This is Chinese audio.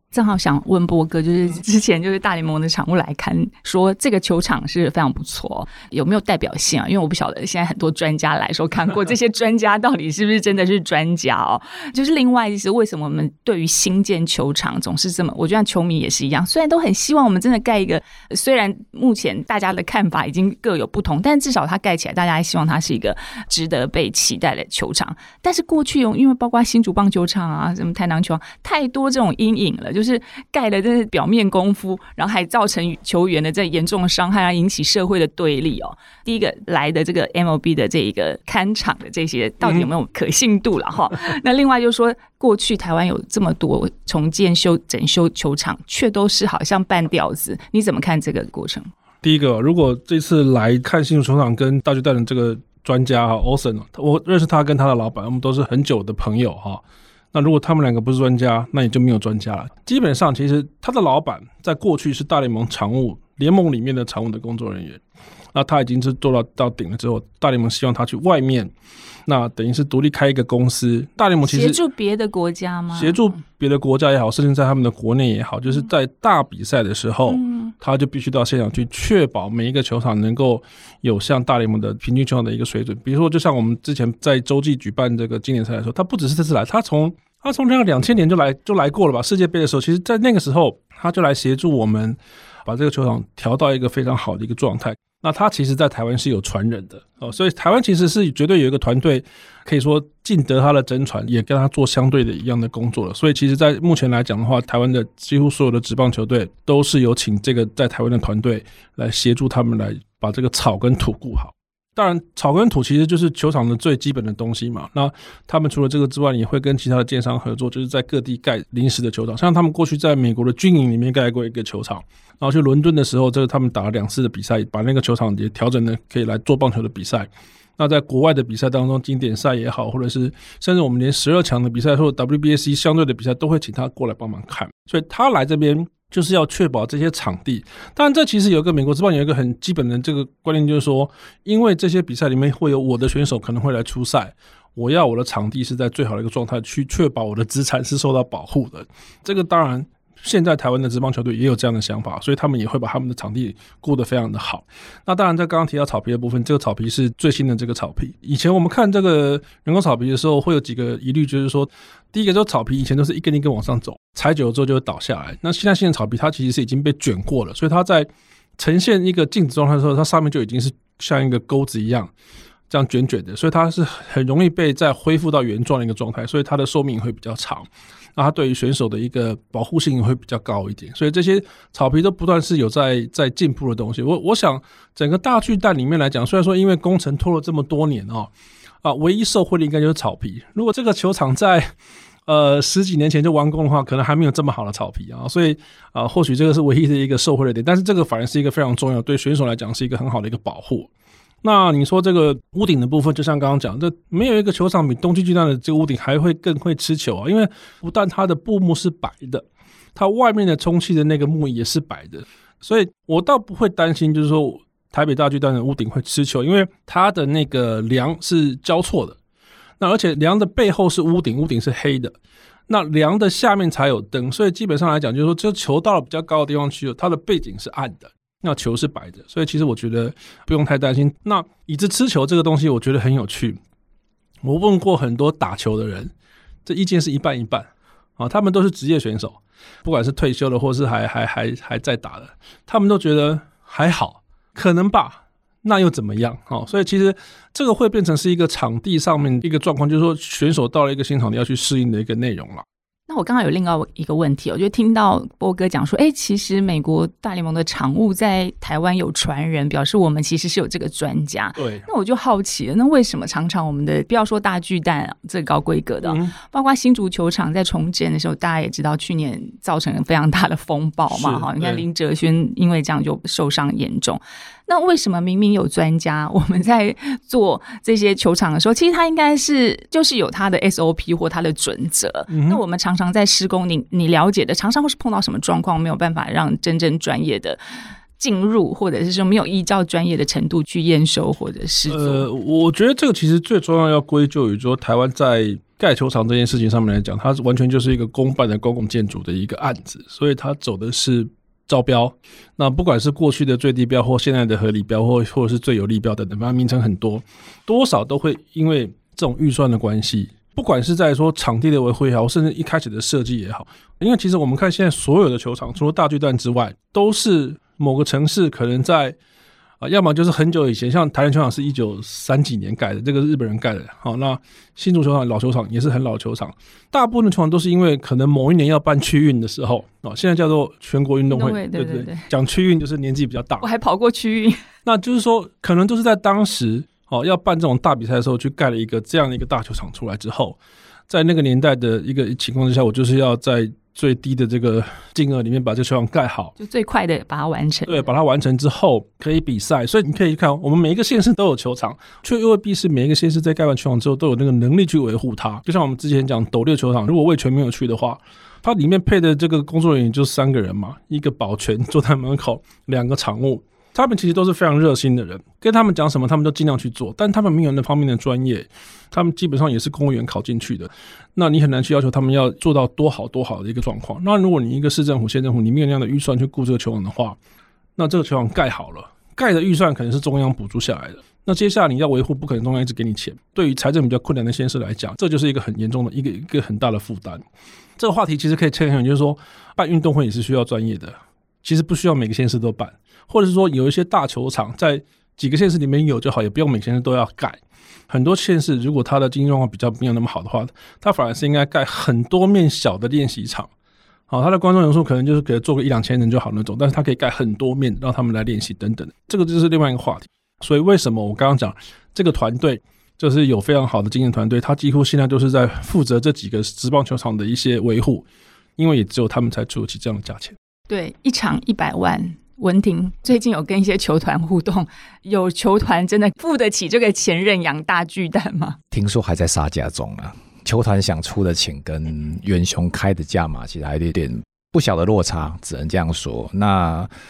正好想问波哥，就是之前就是大联盟的场务来看，说这个球场是非常不错，有没有代表性啊？因为我不晓得现在很多专家来说看过这些专家到底是不是真的是专家哦。就是另外就是为什么我们对于新建球场总是这么，我觉得球迷也是一样，虽然都很希望我们真的盖一个，虽然目前大家的看法已经各有不同，但至少它盖起来，大家还希望它是一个值得被期待的球场。但是过去有因为包括新竹棒球场啊，什么台南球太多这种阴影了。就是盖了这是表面功夫，然后还造成球员的这严重的伤害，啊，引起社会的对立哦。第一个来的这个 MLB 的这一个看场的这些，到底有没有可信度了哈？嗯、那另外就是说，过去台湾有这么多重建修整修球场，却都是好像半吊子，你怎么看这个过程？第一个，如果这次来看新竹球场跟大巨蛋的这个专家哈，Olson，我认识他跟他的老板，我们都是很久的朋友哈。那如果他们两个不是专家，那也就没有专家了。基本上，其实他的老板在过去是大联盟常务联盟里面的常务的工作人员。那他已经是做到到顶了之后，大联盟希望他去外面，那等于是独立开一个公司。大联盟其实协助别的国家吗？协助别的国家也好，甚至在他们的国内也好，就是在大比赛的时候，嗯、他就必须到现场去确保每一个球场能够有像大联盟的平均球场的一个水准。比如说，就像我们之前在洲际举办这个经典赛的时候，他不只是这次来，他从他从那个两千年就来就来过了吧？世界杯的时候，其实，在那个时候，他就来协助我们把这个球场调到一个非常好的一个状态。那他其实，在台湾是有传人的哦，所以台湾其实是绝对有一个团队，可以说尽得他的真传，也跟他做相对的一样的工作了。所以，其实，在目前来讲的话，台湾的几乎所有的职棒球队都是有请这个在台湾的团队来协助他们来把这个草跟土固好。当然，草跟土其实就是球场的最基本的东西嘛。那他们除了这个之外，也会跟其他的建商合作，就是在各地盖临时的球场。像他们过去在美国的军营里面盖过一个球场，然后去伦敦的时候，这个他们打了两次的比赛，把那个球场也调整的可以来做棒球的比赛。那在国外的比赛当中，经典赛也好，或者是甚至我们连十二强的比赛或者 WBC 相对的比赛，都会请他过来帮忙看。所以他来这边。就是要确保这些场地，当然这其实有一个美国之棒有一个很基本的这个观念，就是说，因为这些比赛里面会有我的选手可能会来出赛，我要我的场地是在最好的一个状态，去确保我的资产是受到保护的。这个当然。现在台湾的职棒球队也有这样的想法，所以他们也会把他们的场地顾得非常的好。那当然，在刚刚提到草皮的部分，这个草皮是最新的这个草皮。以前我们看这个人工草皮的时候，会有几个疑虑，就是说，第一个，就是草皮以前都是一根一根往上走，踩久了之后就会倒下来。那现在新的草皮它其实是已经被卷过了，所以它在呈现一个静止状态的时候，它上面就已经是像一个钩子一样这样卷卷的，所以它是很容易被再恢复到原状的一个状态，所以它的寿命会比较长。那它对于选手的一个保护性会比较高一点，所以这些草皮都不断是有在在进步的东西。我我想整个大巨蛋里面来讲，虽然说因为工程拖了这么多年哦，啊，唯一受惠的应该就是草皮。如果这个球场在呃十几年前就完工的话，可能还没有这么好的草皮啊，所以啊，或许这个是唯一的一个受惠的点。但是这个反而是一个非常重要，对选手来讲是一个很好的一个保护。那你说这个屋顶的部分，就像刚刚讲，这没有一个球场比东京巨蛋的这个屋顶还会更会吃球啊！因为不但它的布幕是白的，它外面的充气的那个幕也是白的，所以我倒不会担心，就是说台北大巨蛋的屋顶会吃球，因为它的那个梁是交错的，那而且梁的背后是屋顶，屋顶是黑的。那梁的下面才有灯，所以基本上来讲，就是说，这球到了比较高的地方去，它的背景是暗的，那球是白的，所以其实我觉得不用太担心。那椅子吃球这个东西，我觉得很有趣。我问过很多打球的人，这意见是一半一半啊，他们都是职业选手，不管是退休的或是还还还还在打的，他们都觉得还好，可能吧。那又怎么样？哦，所以其实这个会变成是一个场地上面一个状况，就是说选手到了一个新场地要去适应的一个内容了。那我刚刚有另外一个问题，我就听到波哥讲说，哎，其实美国大联盟的常务在台湾有传人，表示我们其实是有这个专家。对，那我就好奇了，那为什么常常我们的不要说大巨蛋这个高规格的，嗯、包括新足球场在重建的时候，大家也知道去年造成了非常大的风暴嘛，哈，你看林哲轩因为这样就受伤严重。那为什么明明有专家，我们在做这些球场的时候，其实他应该是就是有他的 SOP 或他的准则。嗯、那我们常常在施工，你你了解的，常常会是碰到什么状况，没有办法让真正专业的进入，或者是说没有依照专业的程度去验收或者是呃，我觉得这个其实最重要要归咎于说，台湾在盖球场这件事情上面来讲，它是完全就是一个公办的公共建筑的一个案子，所以它走的是。招标，那不管是过去的最低标，或现在的合理标，或或者是最有利标等等，反正名称很多，多少都会因为这种预算的关系，不管是在说场地的维护也好，甚至一开始的设计也好，因为其实我们看现在所有的球场，除了大巨蛋之外，都是某个城市可能在。啊，要么就是很久以前，像台南球场是一九三几年盖的，这个是日本人盖的。好，那新竹球场老球场也是很老球场，大部分的球场都是因为可能某一年要办区运的时候，哦，现在叫做全国运动会，对对对，讲区运就是年纪比较大。我还跑过区运，那就是说，可能都是在当时哦要办这种大比赛的时候，去盖了一个这样的一个大球场出来之后，在那个年代的一个情况之下，我就是要在。最低的这个金额里面把这个球场盖好，就最快的把它完成。对，把它完成之后可以比赛。所以你可以看，我们每一个县市都有球场，却又未必是每一个县市在盖完球场之后都有那个能力去维护它。就像我们之前讲斗六球场，如果魏全没有去的话，它里面配的这个工作人员就三个人嘛，一个保全坐在门口，两个场务。他们其实都是非常热心的人，跟他们讲什么，他们都尽量去做。但他们没有那方面的专业，他们基本上也是公务员考进去的。那你很难去要求他们要做到多好多好的一个状况。那如果你一个市政府、县政府，你没有那样的预算去顾这个球场的话，那这个球场盖好了，盖的预算可能是中央补助下来的。那接下来你要维护，不可能中央一直给你钱。对于财政比较困难的县市来讲，这就是一个很严重的一个一个很大的负担。这个话题其实可以牵很，就是说办运动会也是需要专业的，其实不需要每个县市都办。或者是说有一些大球场在几个县市里面有就好，也不用每个县市都要盖。很多县市如果它的经济状况比较没有那么好的话，它反而是应该盖很多面小的练习场。好，它的观众人数可能就是给做个一两千人就好那种，但是它可以盖很多面让他们来练习等等。这个就是另外一个话题。所以为什么我刚刚讲这个团队就是有非常好的经验团队，他几乎现在就是在负责这几个职棒球场的一些维护，因为也只有他们才出得起这样的价钱。对，一场一百万。文婷最近有跟一些球团互动，有球团真的付得起这个前任养大巨蛋吗？听说还在杀价中啊。球团想出的钱跟元雄开的价码其实还有点不小的落差，只能这样说。那